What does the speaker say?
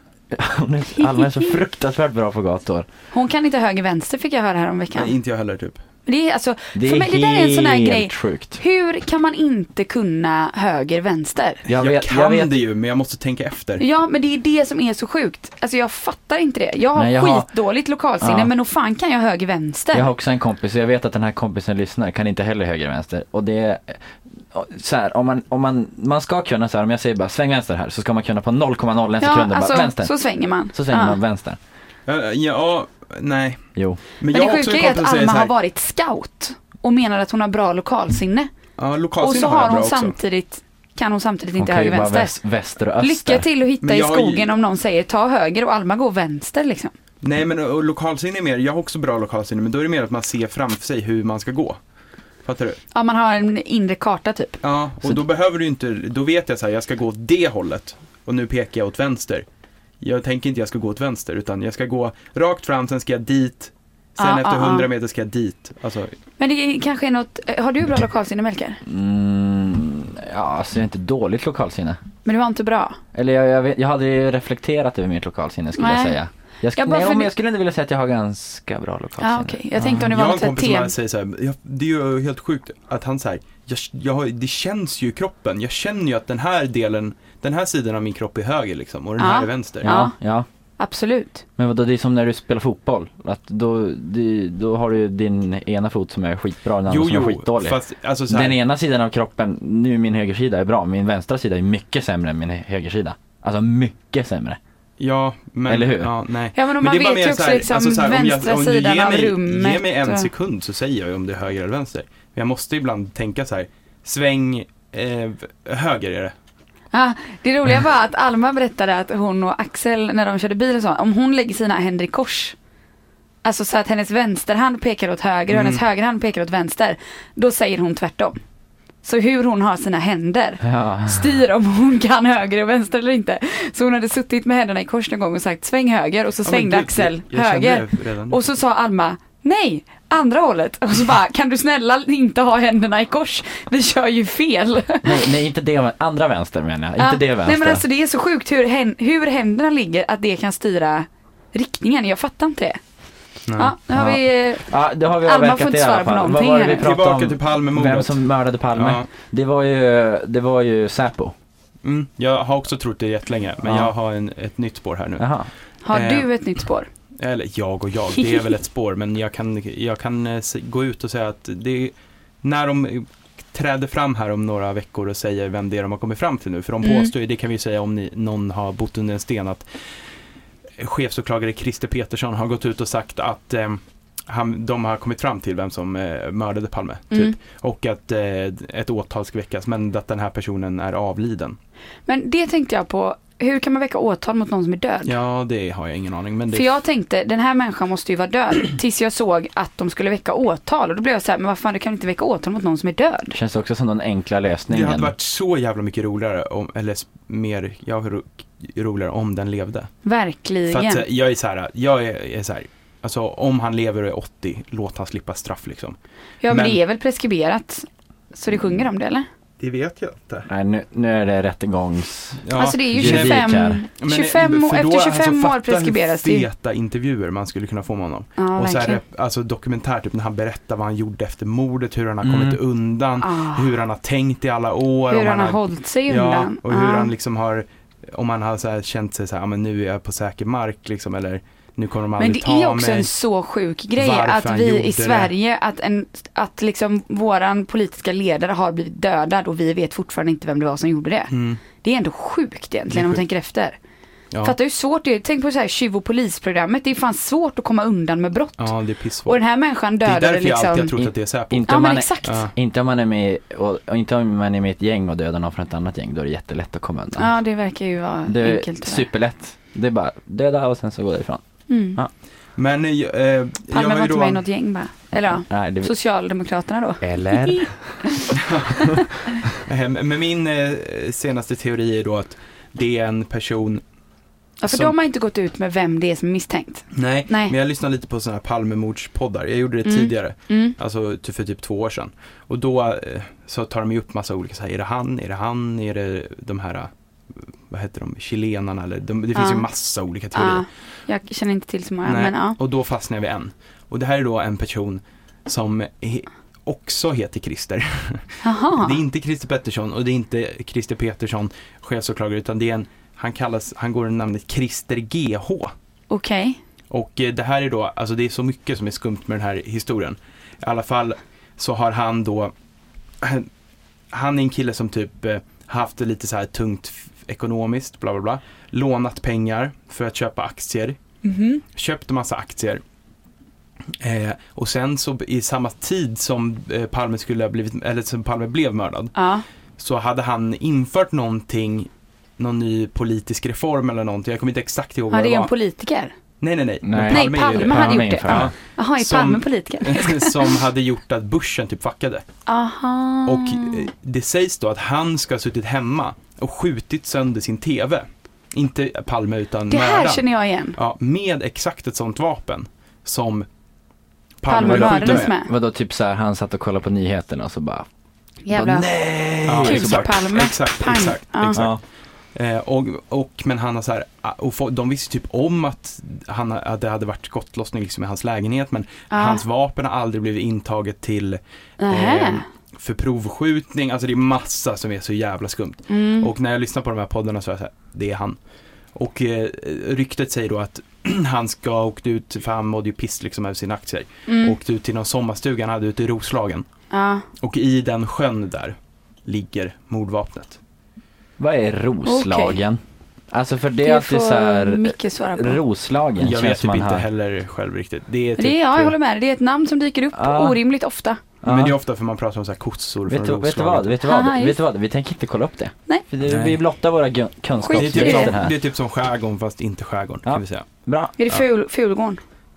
Hon är- Alma är så fruktansvärt bra på gator. Hon kan inte höger vänster fick jag höra här om veckan. Nej, inte jag heller typ. Det är alltså, Det är, För mig, det där är en sån här helt grej. sjukt. hur kan man inte kunna höger vänster? Jag, Jag, vet, kan jag vet det ju men jag måste tänka efter. Ja men det är det som är så sjukt. Alltså jag fattar inte det. Jag har Nej, jag har- skitdåligt lokalsinne Ja. men nog fan kan jag höger vänster. Jag har också en kompis och jag vet att den här kompisen lyssnar, kan inte heller höger och vänster. Och det är så här, om man, om man, man ska kunna så här, om jag säger bara sväng vänster här så ska man kunna på 0,01 ja, sekunder alltså, bara vänster. Så, så svänger man. svänger Ja. man vänster. Ja, ja nej. Jo. Men det också sjuka är att som säger Alma så har här, varit scout och menar att hon har bra lokalsinne. Ja, och lokalsinne så har har jag hon bra också. samtidigt, kan hon samtidigt Hon inte kan ju höger bara vänster. väst, väster och öster. Lycka till att hitta Men i jag har ju- skogen om någon säger ta höger och Alma går vänster liksom. Nej men och lokalsinne är mer, jag har också bra lokalsinne men då är det mer att man ser framför sig hur man ska gå. Fattar du? Ja man har en inre karta typ. Ja, och Så- då behöver du inte, då vet jag så här, jag ska gå åt det hållet och nu pekar jag åt vänster. Jag tänker inte jag ska gå åt vänster utan jag ska gå rakt fram, sen ska jag dit, sen Ah, Ja, efter ja, ja. 100 meter ska jag dit. Alltså, Men det är kanske är något, eh, har du bra lokalsinne Melker? Mm, ja, alltså jag är inte dåligt lokalsinne. Men du var inte bra. Eller jag, jag, vet, jag hade ju reflekterat över mitt lokalsinne skulle Nej. jag säga. Jag, sk- Jag bara nej, för- men jag skulle inte vilja säga att jag har ganska bra Ja lokalsinne. ah, okej, jag tänkte om det jag var har en något sånt kompis som tema. här säger så här, jag, det är ju helt sjukt att han säger, jag, jag, har- det känns ju i kroppen, jag känner ju att den här delen, den här sidan av min kropp är höger liksom och den Ja. här är vänster. Ah. ja. ja. Absolut. Men vadå, det är som när du spelar fotboll. Att då, det, då har du din ena fot som är skitbra och den andra Jo, som är jo, skitdålig. fast alltså så här, Den ena sidan av kroppen, nu min högersida är bra, min vänstra sida är mycket sämre än min högersida. Alltså mycket sämre. ja, men, Eller hur? Ja, nej. Ja men om Men man det är bara vet mer ju också så här, liksom alltså så här, om jag- vänstra om du ger sidan av mig- rummet. Ge mig en och- sekund så säger jag ju om det är höger eller vänster. Men jag måste ibland tänka så här, sväng eh, höger är det. Ja, det roliga var att Alma berättade att hon och Axel när de körde bil och så, om hon lägger sina händer i kors. Alltså så att hennes vänsterhand pekar åt höger och Mm. hennes högerhand pekar åt vänster. Då säger hon tvärtom. Så hur hon har sina händer Ja. styr om hon kan höger och vänster eller inte. Så hon hade suttit med händerna i kors någon gång och sagt sväng höger och så Ja, men svängde gud, Axel jag, jag kände höger. det redan nu. Och så sa Alma, nej, andra hållet. Och så bara, kan du snälla inte ha händerna i kors? Vi kör ju fel. Nej, nej, inte det, andra vänster menar jag. Ja. Inte det vänster. Nej men alltså det är så sjukt hur, hän- hur händerna ligger, att det kan styra riktningen. Jag fattar inte det. Nej. Ja, nu har Ja. vi, Ja, det har vi Alma avverkat får inte i alla svara på fall. någonting Vad var det här vi nu. Tillbaka pratade till om? Palmemordet. Vem som mördade Palme? Ja. Det var ju, det var ju Säpo. Mm, jag har också trott det jättelänge, men Ja. jag har en, ett nytt spår här nu. Jaha. har Eh. du ett nytt spår? Eller jag och jag, det är väl ett spår, men jag kan, jag kan eh, s- gå ut och säga att det är, när de eh, träder fram här om några veckor och säger vem det är de har kommit fram till nu, för de Mm. påstår ju, det kan vi ju säga om ni, någon har bott under en sten, att chefsåklagare Christer Petersson har gått ut och sagt att eh, han, de har kommit fram till vem som eh, mördade Palme, typ. Mm. Och att eh, ett åtal ska väckas, men att den här personen är avliden. Men det tänkte jag på, hur kan man väcka åtal mot någon som är död? Ja, det har jag ingen aning, men det... För jag tänkte, den här människan måste ju vara död. Tills jag såg att de skulle väcka åtal. Och då blev jag så här, men vad fan du kan väl inte väcka åtal mot någon som är död? Det känns också som den enkla Det lösningen. hade varit så jävla mycket roligare om, eller s- mer, ja, ro, roligare om den levde. För Verkligen. att eh, jag är så här, jag är, är så här, alltså om han lever och är 80, låt han slippa straff liksom. ja men, men- det är väl preskriberat. Så det sjunger om det eller? Det vet jag inte. Nej, nu, nu är det rättegångs... Ja, alltså det är ju juridik 25, här. men, eh, 25 för år, då, efter 25 alltså, år preskriberas det det ju. feta intervjuer man skulle kunna få med honom. Ja, och så här, verkligen. rep- alltså dokumentär, typ när han berättar vad han gjorde efter mordet, hur han har Mm. kommit undan, Ah, eh, hur han har tänkt i alla år. hur om han har hållit sig undan. Ja, och hur Ah. han liksom har, om han har så här känt sig så här, "Ja, men nu är jag på säker mark liksom, eller nu kommer de Men aldrig det ta är också mig. en så sjuk grej Varför att han vi gjorde i det. Sverige, att, en, att liksom våran politiska ledare har blivit dödad och vi vet fortfarande inte vem det var som gjorde det. Mm, Det är ändå sjukt Det är egentligen om man sjukt. tänker efter. ja. Fattar hur svårt det är. Tänk på så här tjuv och polisprogrammet. Det är fan svårt att komma undan med brott. ja, det är Och pissvårt. den här människan Det är dödade därför jag alltid har liksom. trott att det är Säpo. Inte Ja om men man är, exakt. Ja. inte om man är med, i- och, och inte om man är med i ett gäng och dödar någon från ett annat gäng, då är det jättelätt att komma undan. Ja det verkar ju vara det är enkelt. tyvärr. superlätt. Det är bara döda och sen så gå därifrån. Mm. Ja. Men eh, eh, jag Palme var var ju inte med i då, något gäng bara. Eller ja, Nej, det... Socialdemokraterna då. Eller? eh, men min eh, senaste teori är då att det är en person, Ja, för Som- de har inte gått ut med vem det är som är misstänkt. nej, Nej. men jag lyssnar lite på sådana här Palmemordspoddar, jag gjorde det Mm. tidigare, Mm. alltså ty- för typ två år sedan. Och då eh, så tar de ju upp massa olika, så här, är det han, är det han, är det de här, eh, vad heter de, chilenarna eller, de, det finns Ja. ju massa olika teorier. Ja, Ah, jag känner inte till så många Nej. men ja. Och då fastnar vi en. Och det här är då en person som he- också heter Christer. Jaha. Det är inte Christer Pettersson och det är inte Christer Petersson, chefsåklagare, utan det är en, han kallas, han går under namnet Christer GH. Okej. Och eh, det här är då, alltså det är så mycket som är skumt med den här historien. I alla fall så har han då, han, han är en kille som typ eh, haft det lite så här tungt f- ekonomiskt, bla bla bla. Lånat pengar för att köpa aktier Mhm. köpt massa aktier. Eh, och sen så i samma tid som eh, Palme skulle ha blivit, eller som Palme blev mördad, Ja. så hade han infört någonting, någon ny politisk reform eller någonting, jag kommer inte exakt ihåg ja, vad det det är var. en politiker. Nej, nej, nej. Men Nej. Nej, är ju Palme hade gjort det. inför. Ja. Jaha, är Som- Palme politiker? det. som hade gjort att börsen typ fuckade. Aha. Och eh, det sägs då att han ska ha suttit hemma och skjutit sönder sin TV. Inte Palme utan det här mördaren. känner jag igen. Ja, med exakt ett sånt vapen som Palme sköt med. mördades med. Vadå, typ så här, han satt och kollade på nyheterna och så bara... Jävla Nej! Ja, kul exakt. för Palme. Exakt, Pang. exakt. Ja. exakt. Ja. Eh, och, och, men han har så här, ah, och få- de visste typ om att, han, att det hade varit skottlossning liksom i hans lägenhet men Ja. hans vapen har aldrig blivit intaget till Nähä. eh, för provskjutning, alltså det är massa som är så jävla skumt. Mm. Och när jag lyssnar på de här poddarna så är jag så här, det är han. Och eh, ryktet säger då att han ska ha åkt ut, för han mådde ju piss liksom över sina aktier, Mm. åkt ut till någon sommarstuga han hade ute i Roslagen. ja. Och i den sjön där ligger mordvapnet. Vad är Roslagen? Alltså för det Det, är alltid får så här... eh, Micke svara på. Roslagen Jag vet känns typ man inte här. heller själv riktigt. Det är typ, Det är, ja, jag håller med dig. Det är ett namn som dyker upp Ja. orimligt ofta. Ja. Men det är ofta för man pratar om så här kossor Vet du, från vet du Roslagen. vad, vet du vad, Aha, vet just. du vad, vi tänker inte kolla upp det. Nej. För det, Nej. vi blottar våra gu- Det är, Skit i typ kunskapsbrister som, här. det är typ som skärgården fast inte skärgården Ja. kan vi säga. Bra. Är det ful, Fulgården?